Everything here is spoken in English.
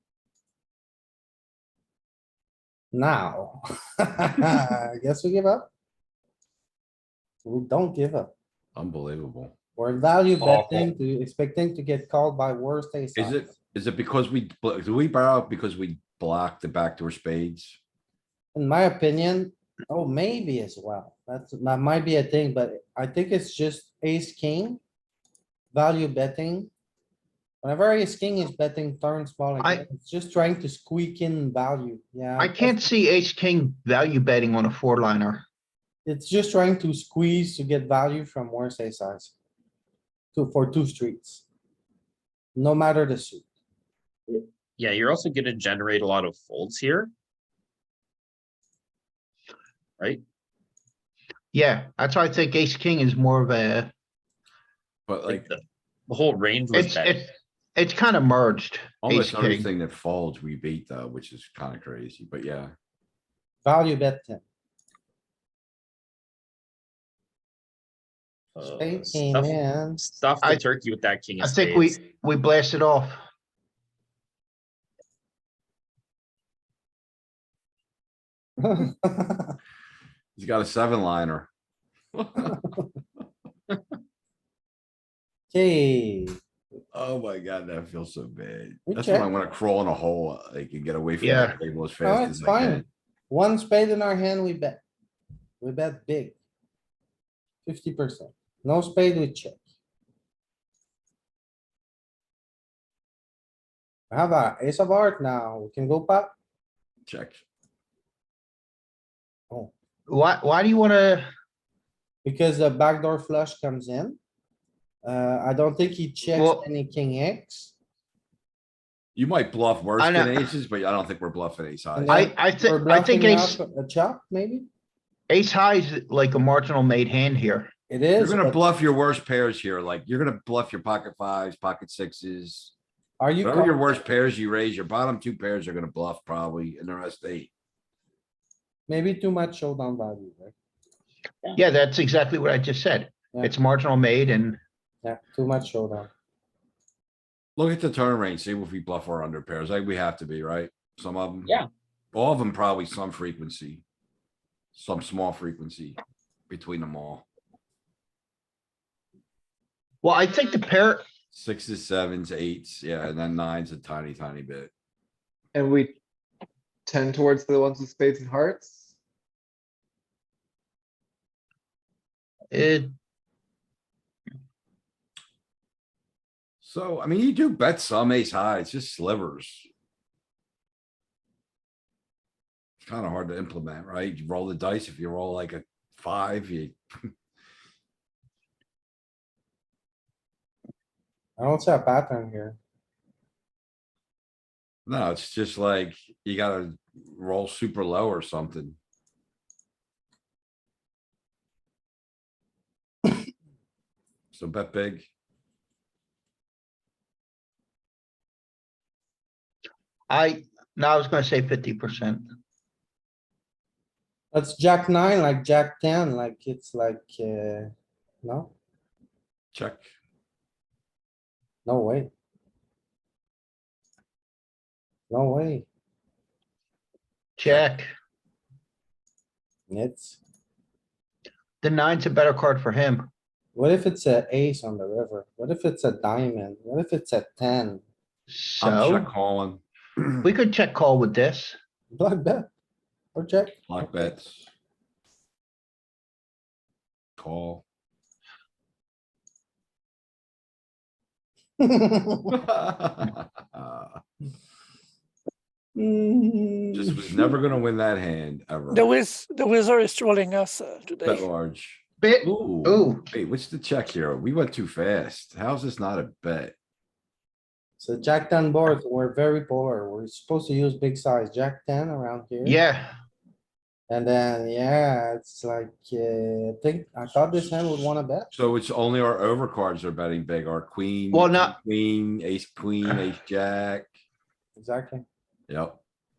Now, I guess we give up. We don't give up. Unbelievable. We're value Awful. betting to expecting to get called by worst ace. Is it, odds. is it because we, bl- do we barrel because we blocked the backdoor spades? In my opinion, oh, maybe as well. That's, that might be a thing, but I think it's just ace, king. Value betting. Whenever ace, king is betting turn small, I- again, it's just trying to squeak in value, yeah. I can't see ace king value betting on a four liner. It's just trying to squeeze to get value from worse ace size. Two, for two streets. No matter the suit. Yeah, you're also gonna generate a lot of folds here. Yeah, that's why I think ace king is more of a, But Like like, the, the whole range was it's, bad. it's, it's kind of merged. almost ace king. everything that folds, we beat though, which is kinda crazy, but yeah. Value bet ten. Uh, Spade came Stuff in. stuff I- the turkey with that king I of think we, spades. we blasted off. He's got a seven liner. Okay, Oh my god, that feels so bad. We That's when I check. wanna crawl in a hole, like and get away from Yeah. that table as no, fast it's as I fine. can. One spade in our hand, we bet. We bet big. Fifty percent. No spade, we check. We Have a ace of heart now. We can go pop. Check. Why, why do you wanna, Because the backdoor flush comes in. Uh, I don't think he checks Well- any king X. You might bluff worse I know- than aces, but I don't think we're bluffing ace high. And I, I We're think, I think bluffing ace, up a chop, maybe? ace high is like a marginal made hand here. It You're is, gonna but bluff your worst pairs here, like you're gonna bluff your pocket fives, pocket sixes. are you, Whatever your call- worst pairs you raise, your bottom two pairs are gonna bluff probably and the rest eight. maybe too much showdown value, right? Yeah, that's exactly what I just said. Yeah. It's marginal made and Yeah, too much showdown. Look at the turn range, see if we bluff our under pairs. Like we have to be, right? Some of them. Yeah. All of them probably some frequency. Some small frequency between them all. Well, I think the pair, Sixes, sevens, eights, yeah, and then nines a tiny, tiny bit. And we tend towards the ones with spades and hearts. it, So, I mean, you do bet some ace high, it's just slivers. It's kind of hard to implement, right? You roll the dice. If you roll like a five, you, I don't see a pattern here. no, it's just like you gotta roll super low or something. So bet big. I, no, I was gonna say fifty percent. That's jack nine, like jack ten, like it's like, uh, no, Check. no way. No way, Jack, it's, the nine's a better card for him. what if it's a ace on the river? What if it's a diamond? What if it's a ten? I'm check So calling. we could check call with this. Black bet. Or check, Block bets. Call. Just was never gonna win that hand ever. The wiz, the wizard is trolling us uh, today. Bet large. Bit, Ooh, ooh, wait, what's the check here? We went too fast. How's this not a bet? so jack ten boards, we're very polar, we're supposed to use big size, jack ten around here. yeah, And then, yeah, it's like, uh, I think, I thought this hand would wanna bet. So it's only our overcards are betting big, our queen. Well, not- king, Queen, ace, queen, ace, jack. Exactly. Yep.